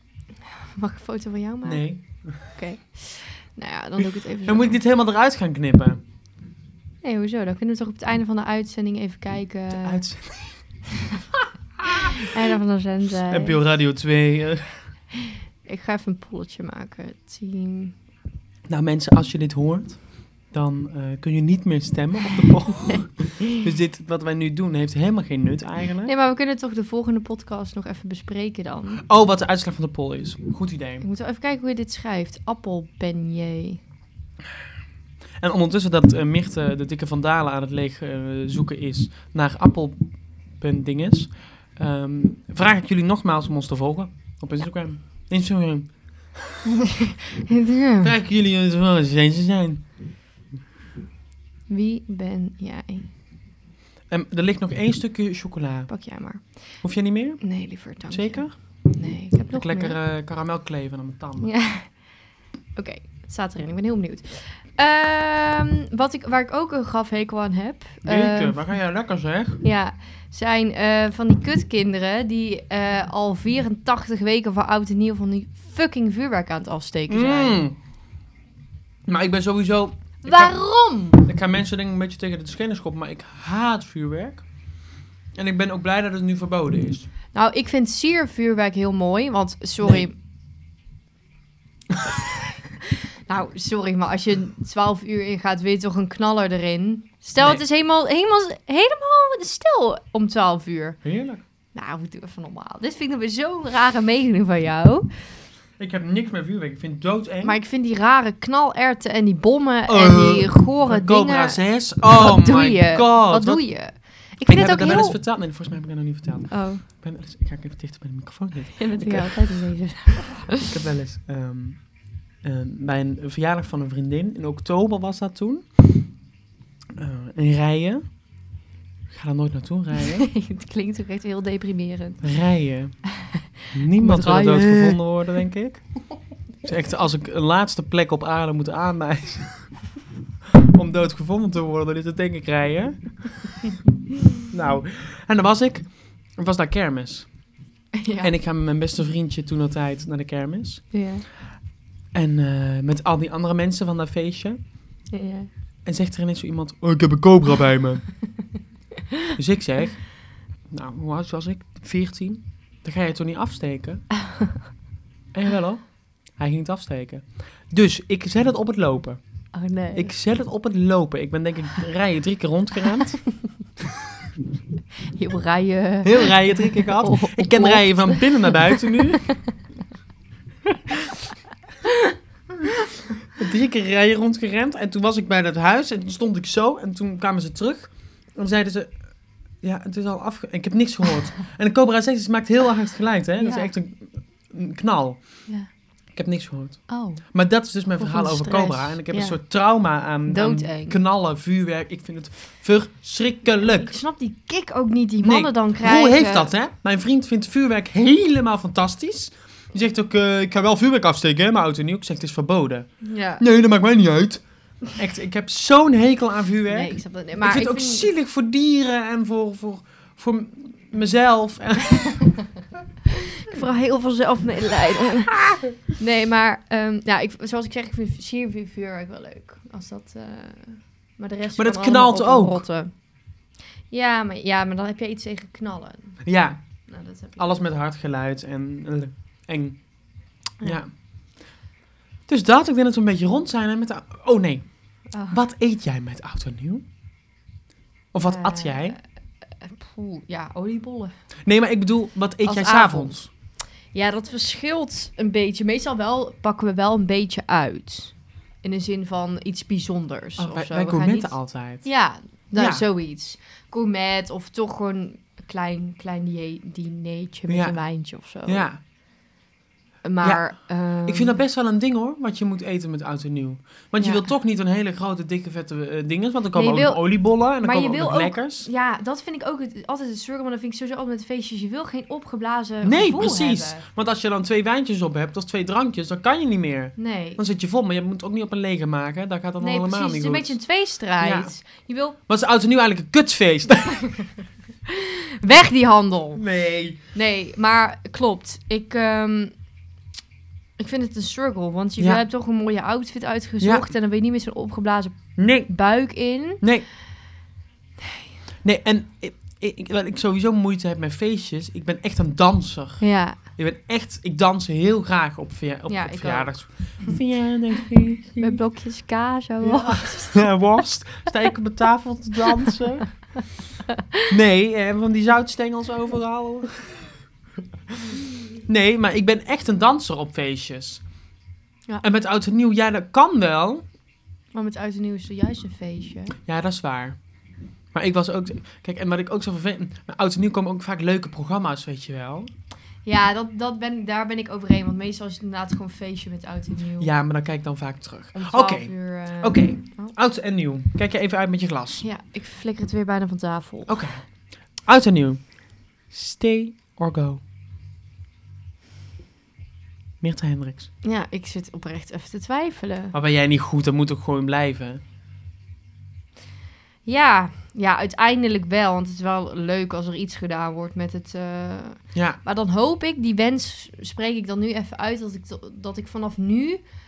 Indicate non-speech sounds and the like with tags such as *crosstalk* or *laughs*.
Mag ik een foto van jou maken? Nee. Oké. Nou ja, dan doe ik het even zo. Dan moet ik dit helemaal eruit gaan knippen. Nee, hoezo? Dan kunnen we toch op het einde van de uitzending even kijken. De uitz- Einde van de *laughs* zendtijd. NPO Radio 2. eh. Ik ga even een polletje maken. Team... Nou mensen, als je dit hoort, dan eh, kun je niet meer stemmen op de poll. *laughs* dus dit wat wij nu doen heeft helemaal geen nut eigenlijk. Nee, maar we kunnen toch de volgende podcast nog even bespreken dan? Oh, wat de uitslag van de poll is. Goed idee. Ik moet wel even kijken hoe je dit schrijft. Appelbeignet. En ondertussen dat eh Mirte, de dikke vandalen, aan het leeg eh, zoeken is naar appelpendinges, ehm vraag ik jullie nogmaals om ons te volgen op Instagram. Instagram. Vraag ik jullie eens wel eens eens te zijn. *laughs* Wie ben jij? En Ehm, er ligt nog één stukje chocola. Pak jij maar. Hoef jij niet meer? Nee, liever dank je. Zeker? Nee, ik heb Nog nog lekker meer. eh, karamel kleven aan mijn tanden. Ja. Oké, het staat erin. Ik ben heel benieuwd. Ehm, wat ik, waar ik ook een graf hekel aan heb... Jeetje, ehm, waar ga jij lekker zeg? Ja, zijn eh, van die kutkinderen die eh, al 84 weken voor oud en nieuw van die fucking vuurwerk aan het afsteken zijn. Mm. Maar ik ben sowieso... ik ga- Waarom? Ik ga mensen denk ik een beetje tegen de schenen schoppen, maar ik haat vuurwerk. En ik ben ook blij dat het nu verboden is. Nou, ik vind siervuurwerk heel mooi, want sorry. *laughs* nou, sorry, maar als je 12 uur ingaat, wil je toch een knaller erin? Stel, Nee. het is helemaal, helemaal, helemaal stil om 12 uur. Heerlijk. Nou, doe even normaal. Dit vind ik weer zo'n rare mening van jou. Ik heb niks met vuurwerk. Ik vind het doodeng. Maar ik vind die rare knalerten en die bommen en Eh, die gore Cobra dingen. 6. Oh wat doe my je? god. wat doe je? Ik vind heb het ook dat wel eens heel... verteld. Nee, volgens mij heb ik dat nog niet verteld. Oh, *laughs* Ik, ben wel eens- ik ga even dichter bij de microfoon zitten. ik ben Ik- het altijd in deze. Ik heb wel eens ehm, ehm, bij een verjaardag van een vriendin, in oktober was dat toen, eh, een rijen. Ik ga daar nooit naartoe rijden. het klinkt ook echt heel deprimerend. *laughs* Rijen. Niemand Moet wil rijden. doodgevonden worden, denk *laughs* ik. Het is echt, als ik een laatste plek op aarde moet aanwijzen *laughs* om dood gevonden te worden door dit te denken *laughs* krijgen. nou, en daar was ik. Het was daar kermis. ja. En ik ga met mijn beste vriendje toen altijd naar de kermis. ja. En eh, met al die andere mensen van dat feestje. Ja, ja. En zegt er ineens zo iemand, oh, ik heb een cobra bij me. *laughs* dus ik zeg, nou, hoe oud was ik? 14. Dan ga je toch niet afsteken? en wel hoor. Hij ging het afsteken. Dus ik zet het op het lopen. Oh nee. Ik zet het op het lopen. Ik ben denk ik rijden drie keer rondgerend. Heel rijen. Heel rijden drie keer gehad. Oh, Ik ken oh. rijden van binnen naar buiten nu. *laughs* Drie keer rijden rondgerend. En toen was ik bij dat huis en toen stond ik zo. En toen kwamen ze terug. En toen zeiden ze... Ja, het is al afge... Ik heb niks gehoord. En de Cobra 6 is- maakt heel erg hard geluid, hè? Dat is Ja. echt een, een knal. Ja. Ik heb niks gehoord. Oh. Maar dat is dus mijn Of verhaal een over stress. Cobra. En ik heb Ja. een soort trauma aan, aan Doodeng. knallen, vuurwerk. Ik vind het Ik verschrikkelijk. snap die kick ook niet die Nee. mannen dan krijgen. Hoe heeft dat, hè? Mijn vriend vindt vuurwerk helemaal fantastisch. Die zegt ook, eh, ik ga wel vuurwerk afsteken, hè, maar oud en nieuw. Ik zeg, het is verboden. Ja. Nee, dat maakt mij niet uit. Echt, ik heb zo'n hekel aan vuurwerk. Nee, ik ik, snap dat niet. Maar vind het ook zielig voor dieren en voor, voor, voor m- mezelf. En, vooral heel veel zelfmedelijden. Ah! nee, maar ehm, ja, ik, zoals ik zeg, ik vind siervuur vuurwerk wel leuk. Als dat, eh, maar de rest Maar kan dat allemaal knalt ook. oprotten. Ja maar, ja, maar dan heb je iets tegen knallen. ja, Nou, dat heb ik alles niet. met hard geluid en eh, eng. Ja. Ja. Dus dat, ik denk dat we een beetje rond zijn. En met de, oh nee, Oh. wat eet jij met oud en nieuw? Of wat at Eh, jij? eh, poeh, ja, oliebollen. Nee, maar ik bedoel, wat eet Als jij avond. s'avonds? Ja, dat verschilt een beetje. Meestal wel pakken we wel een beetje uit. In de zin van iets bijzonders Oh, of wij zo. wij We gaan gourmetten niet- altijd. Ja, nou, Ja. zoiets. Gourmet of toch gewoon een klein, klein die- dinertje met Ja. een wijntje of zo. Ja, Maar... ehm, ik vind dat best wel een ding hoor, wat je moet eten met oud en nieuw. Want je Ja. wil toch niet een hele grote, dikke, vette eh, dinges, want dan komen Nee, je ook wil- oliebollen en dan maar komen je ook wil nog ook- lekkers. Ja, dat vind ik ook het, altijd het struggle. Maar dat vind ik sowieso altijd met feestjes. Je wil geen opgeblazen Nee, gevoel precies. hebben. Want als je dan twee wijntjes op hebt of twee drankjes, dan kan je niet meer. Nee. Dan zit je vol, maar je moet ook niet op een lege maken. Daar gaat dan Nee, allemaal precies. Het niet is goed. een beetje een tweestrijd. Je wil Maar is oud en nieuw eigenlijk een kutfeest? weg die handel. nee. Nee, maar klopt. Ik, ehm, ik vind het een struggle. Want je Ja. hebt toch een mooie outfit uitgezocht. En dan ben je niet met zo'n opgeblazen *laughs* Nee. buik in. Nee. Nee, en ik, ik, ik- wat ik sowieso moeite heb met feestjes. Ik ben echt een danser. Ja. Ik ben echt, ik dans heel graag op, verja- op, Ja, op ik verjaardags. Met blokjes kaas. zo. Ja. *laughs* Ja, worst. Sta ik op mijn tafel te dansen? Nee, eh, van die zoutstengels overal. Nee, maar ik ben echt een danser op feestjes. Ja. En met oud en nieuw, ja, dat kan wel. Maar met uit en nieuw is er juist een feestje. Ja, dat is waar. Maar ik was ook... Kijk, en wat ik ook zo vervelend... Met oud en nieuw komen ook vaak leuke programma's, weet je wel. Ja, dat, dat ben, daar ben ik overheen. Want meestal is het inderdaad gewoon een feestje met oud en nieuw. Ja, maar dan kijk ik dan vaak terug. Om Oké, 12 uur, eh, Oké, oud en nieuw. Kijk je even uit met je glas. Ja, ik flikker het weer bijna van tafel. Oké. Oud en nieuw. Stay or go. Mirta Hendricks. Ja, ik zit oprecht even te twijfelen. Maar ben jij niet goed, dan moet ook gewoon blijven. Ja, ja, uiteindelijk wel. Want het is wel leuk als er iets gedaan wordt met het... eh, Ja, Maar dan hoop ik, die wens spreek ik dan nu even uit... dat ik, to- dat ik vanaf nu